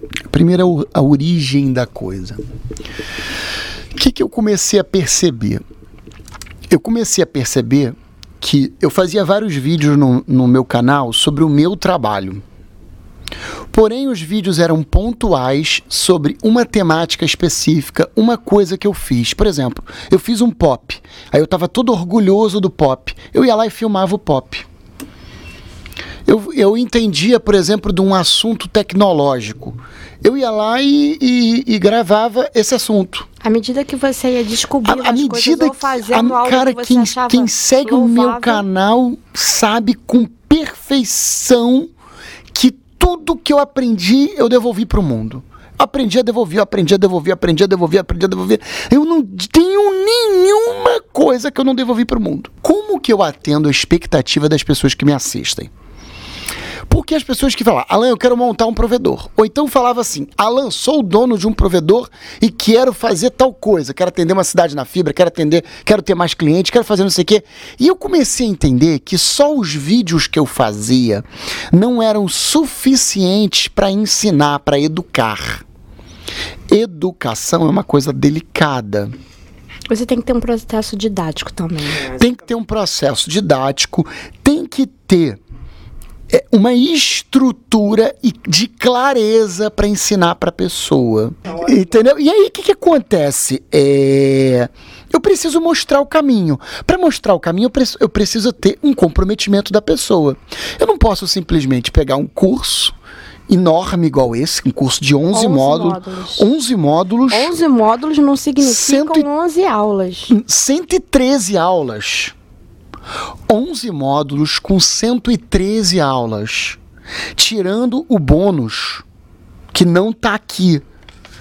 Primeiro a origem da coisa. O que, que eu comecei a perceber? Eu comecei a perceber que eu fazia vários vídeos no, no meu canal sobre o meu trabalho. Porém, os vídeos eram pontuais sobre uma temática específica, uma coisa que eu fiz. Por exemplo, eu fiz um pop. Aí eu estava todo orgulhoso do pop. Eu ia lá e filmava o pop. Eu, eu entendia, por exemplo, de um assunto tecnológico. Eu ia lá e, e, e gravava esse assunto. À medida que você ia descobrindo À as medida coisas que fazendo a, cara, que quem, quem segue o meu louvável, canal sabe com perfeição que tudo que eu aprendi eu devolvi para o mundo. Aprendi a devolver, aprendi a devolver, aprendi a devolver, aprendi a devolver. Eu não tenho nenhuma coisa que eu não devolvi para o mundo. Como que eu atendo a expectativa das pessoas que me assistem? Porque as pessoas que falam, Alan, eu quero montar um provedor. Ou então falava assim, Alan, sou o dono de um provedor e quero fazer tal coisa. Quero atender uma cidade na fibra, quero atender, quero ter mais clientes, quero fazer não sei o quê. E eu comecei a entender que só os vídeos que eu fazia não eram suficientes para ensinar, para educar. Educação é uma coisa delicada. Você tem que ter um processo didático também. Tem que ter um processo didático, tem que ter uma estrutura de clareza para ensinar para a pessoa. Entendeu? E aí o que, que acontece? É, eu preciso mostrar o caminho. Para mostrar o caminho, eu, preciso, ter um comprometimento da pessoa. Eu não posso simplesmente pegar um curso enorme igual esse, um curso de 11, 11 módulos, módulos. 11 módulos, 11 módulos não significam Cento e- 11 aulas. 113 aulas. 11 módulos com 113 aulas. Tirando o bônus, que não tá aqui.